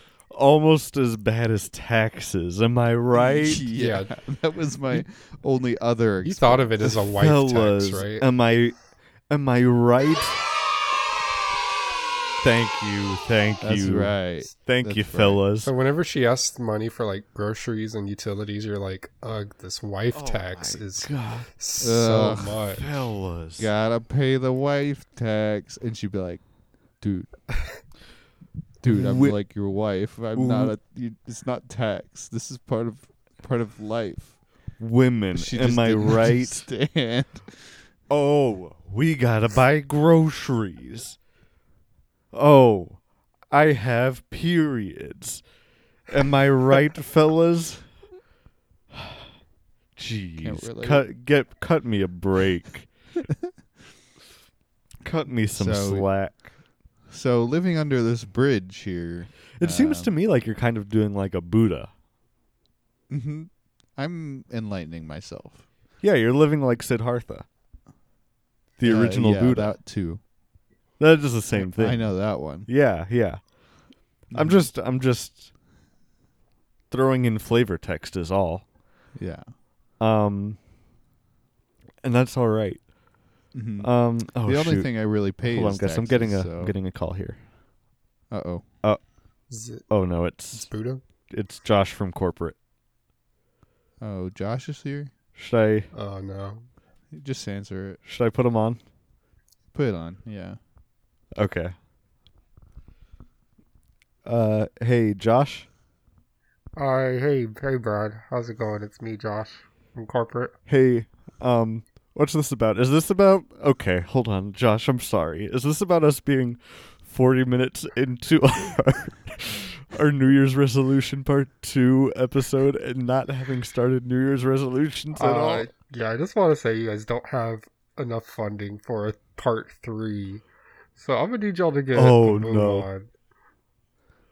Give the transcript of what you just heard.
almost as bad as taxes. Am I right? Yeah, that was my only other. You Ex- thought of it as a wife fellas, tax, right? am I am I right? Thank you. Thank That's you. right. Thank That's you, right. fellas. so whenever she asks money for like groceries and utilities, you're like, ugh, this wife Oh tax my is God, so Ugh. much. fellas. Gotta pay the wife tax, and she'd be like, "Dude, dude, I'm Wi- like your wife. I'm not a. You, it's not tax. This is part of part of life." Women, She just am I didn't right? Understand. Oh, we gotta buy groceries. Oh, I have periods. Am I right, fellas? Can't Jeez, relate. cut get cut me a break. cut me some So- slack. So living under this bridge here. It seems um, to me like you're kind of doing like a Buddha. hmm I'm enlightening myself. Yeah, you're living like Siddhartha, the Uh, original yeah, Buddha. That too. That is the same thing. I know that one. Yeah, yeah. I'm Mhm. just I'm just throwing in flavor text is all. Yeah. Um and that's all right. Mhm. Um oh the only shoot. thing I really pay Hold on, is guys. taxes. I'm getting a So. am getting a call here. Uh oh. Is it Oh no, is it's Buddha? it's Josh from corporate. Oh, Josh is here. Should I Oh no. Just answer it. should I put him on? Put it on. Yeah. Okay. Uh hey Josh. Hi, hey, hey, Brad. How's it going? It's me, Josh from corporate. Hey, um what's this about? Is this about Okay, hold on. Josh, I'm sorry. Is this about us being 40 minutes into our our New Year's resolution part 2 episode and not having started New Year's resolutions at all? Uh, yeah, I just want to say you guys don't have enough funding for a part three, so I'm gonna need y'all to get Oh, a move no. on.